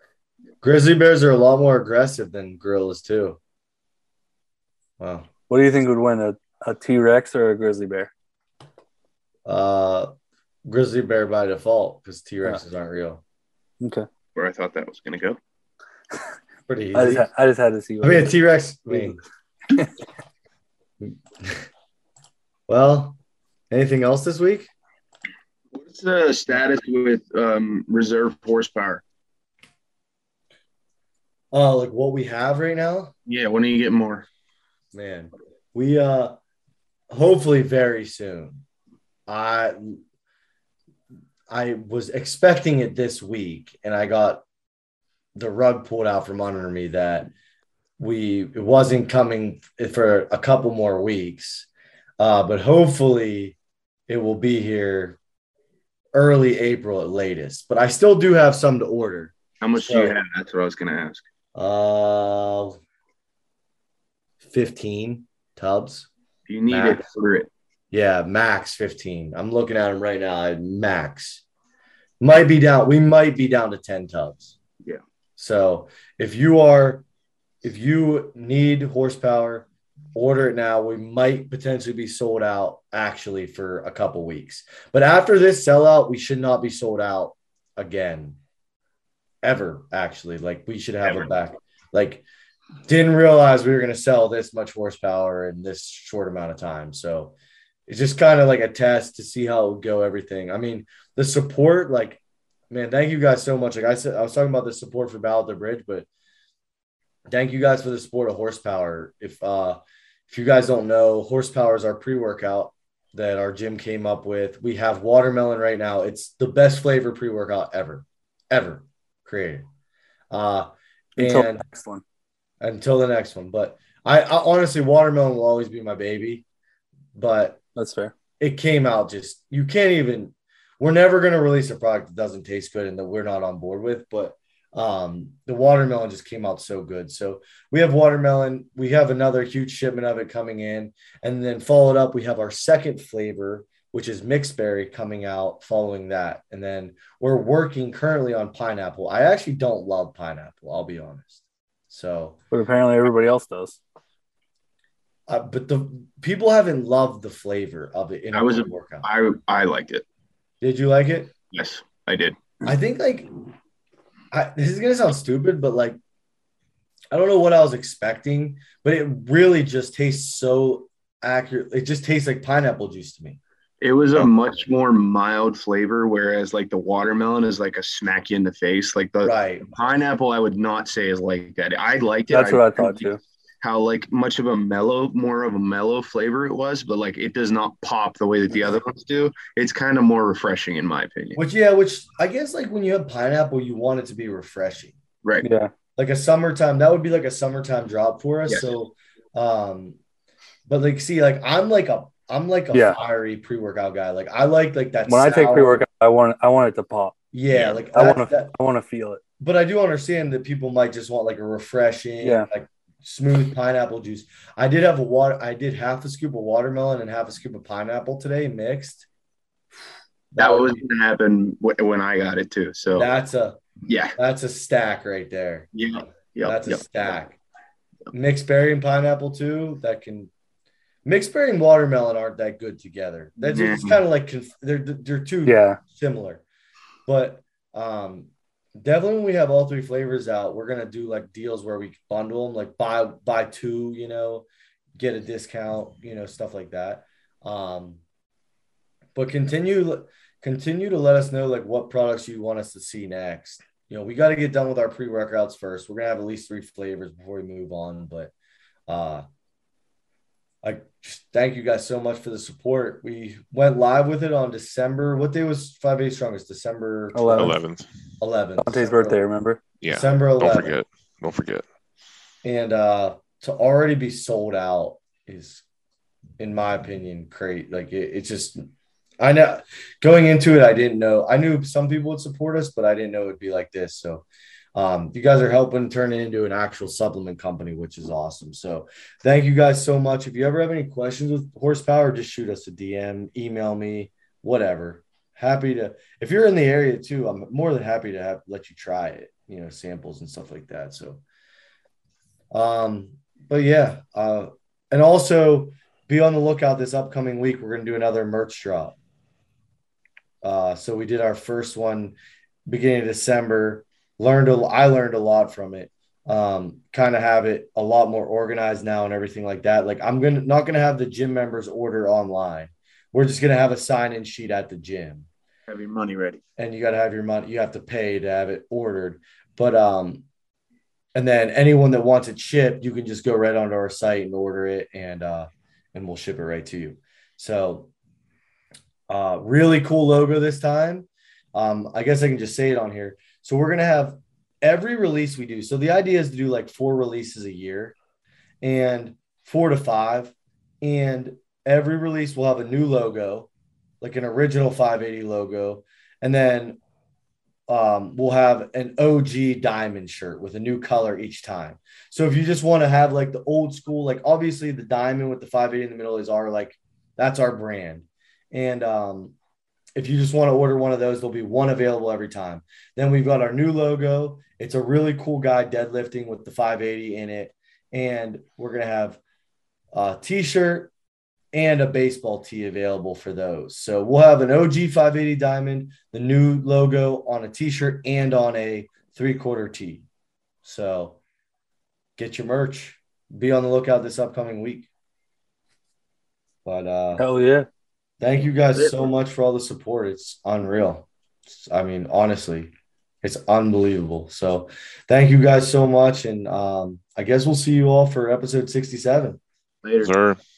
Grizzly bears are a lot more aggressive than gorillas too. Wow. What do you think would win a, a T Rex or a grizzly bear? Uh, grizzly bear by default because T Rexes aren't real. Okay. Where I thought that was gonna go. Pretty easy. I just, I just had to see. I What mean, a T Rex. I mean, well, anything else this week? What's the status with um, reserve horsepower? Uh, like what we have right now, Yeah, when do you get more? man. We uh, hopefully very soon. I I was expecting it this week, and I got the rug pulled out from under me that we it wasn't coming for a couple more weeks, uh, but hopefully it will be here early April at latest. But I still do have some to order. How much do So- you have? That's what I was gonna ask. Uh, fifteen tubs. If you need it, Max. order it. Yeah, max 15. I'm looking at him right now. at Max might be down. We might be down to 10 tubs. Yeah. So if you are, if you need horsepower, order it now. We might potentially be sold out actually for a couple weeks. But after this sellout, we should not be sold out again. Ever actually. Like we should have Ever. a back. Like didn't realize we were going to sell this much horsepower in this short amount of time. So it's just kind of like a test to see how it would go everything i mean the support like man thank you guys so much like i said i was talking about the support for battle of the bridge but thank you guys for the support of horsepower if uh if you guys don't know horsepower is our pre-workout that our gym came up with we have watermelon right now it's the best flavor pre-workout ever ever created uh until and the next one. until the next one but I, I honestly watermelon will always be my baby but That's fair. it came out just you can't even we're never going to release a product that doesn't taste good and that we're not on board with but um, the watermelon just came out so good. So we have watermelon. We have another huge shipment of it coming in, and then followed up, we have our second flavor, which is mixed berry, coming out following that. And then we're working currently on pineapple. I actually don't love pineapple. I'll be honest. So, But apparently everybody else does. uh, but the people haven't loved the flavor of it in I a was a- workout. I I liked it. Did you like it? Yes, I did. I think like I, this is gonna sound stupid, but like I don't know what I was expecting, but it really just tastes so accurate. It just tastes like pineapple juice to me. It was Oh. a much more mild flavor, whereas like the watermelon is like a smack you in the face. Like the Right. pineapple, I would not say is like that. I liked it. That's what I thought liked too. How like much of a mellow, more of a mellow flavor it was, but like it does not pop the way that the other ones do. It's kind of more refreshing in my opinion. Which yeah, which I guess like when you have pineapple, you want it to be refreshing. Right. Yeah. Like a summertime, that would be like a summertime drop for us. Yes. So um but like see, like I'm like a I'm like a Yeah. fiery pre-workout guy. Like I like like that. When I take sour- pre workout, I want I want it to pop. yeah, Yeah. like I that- wanna- that, I want to feel it. but I do understand that people might just want like a refreshing, Yeah. like smooth pineapple juice. I did have a water. I did half a scoop of watermelon and half a scoop of pineapple today, mixed. That was gonna happen wh- when I got it too. So that's a yeah, that's a stack right there. yeah, yeah. that's a yeah. stack. Mixed berry and pineapple too. That can mixed berry and watermelon aren't that good together. That's Yeah. it's kind of like conf- they're they're too Yeah. similar. But um definitely when we have all three flavors out, we're gonna do like deals where we bundle them, like buy buy two, you know, get a discount, you know, stuff like that. Um but continue continue to let us know like what products you want us to see next. You know, we got to get done with our pre-workouts first. We're gonna have at least three flavors before we move on, but uh I just thank you guys so much for the support. We went live with it on December. What day was five days strongest? December 11th. 11th. 11th. Dante's birthday, remember? Yeah. December Don't 11th. forget. Don't forget. And uh, to already be sold out is, in my opinion, great. Like it, it's just, I know going into it, I didn't know. I knew some people would support us, but I didn't know it would be like this. So, um, you guys are helping turn it into an actual supplement company, which is awesome. So, thank you guys so much. If you ever have any questions with horsepower, just shoot us a DM, email me, whatever. Happy to if you're in the area too, I'm more than happy to have let you try it, you know, samples and stuff like that. So um, but yeah, uh, and also be on the lookout this upcoming week. We're gonna do another merch drop. Uh, so we did our first one beginning of December. Learned a, I learned a lot from it. Um, kind of have it a lot more organized now and everything like that. Like I'm gonna not gonna have the gym members order online. We're just gonna have a sign-in sheet at the gym Have your money ready. and you got to have your money you have to pay to have it ordered but um and then anyone that wants it shipped you can just go right onto our site and order it and uh and we'll ship it right to you so uh really cool logo this time um i guess i can just say it on here so we're gonna have every release we do so the idea is to do like four releases a year and four to five and every release will have a new logo like an original 580 logo and then um, we'll have an OG diamond shirt with a new color each time. So if you just want to have like the old school, like obviously the diamond with the 580 in the middle is our like that's our brand. And um, if you just want to order one of those, there'll be one available every time. Then we've got our new logo. It's a really cool guy deadlifting with the 580 in it. And we're gonna have a t-shirt and a baseball tee available for those. So we'll have an OG 580 diamond, the new logo on a t-shirt and on a three-quarter tee. So get your merch. Be on the lookout this upcoming week. But uh Hell yeah. Thank you guys so much for all the support. It's unreal. It's- I mean, honestly, it's unbelievable. So, thank you guys so much, and um, I guess we'll see you all for episode sixty-seven. Later. Sir.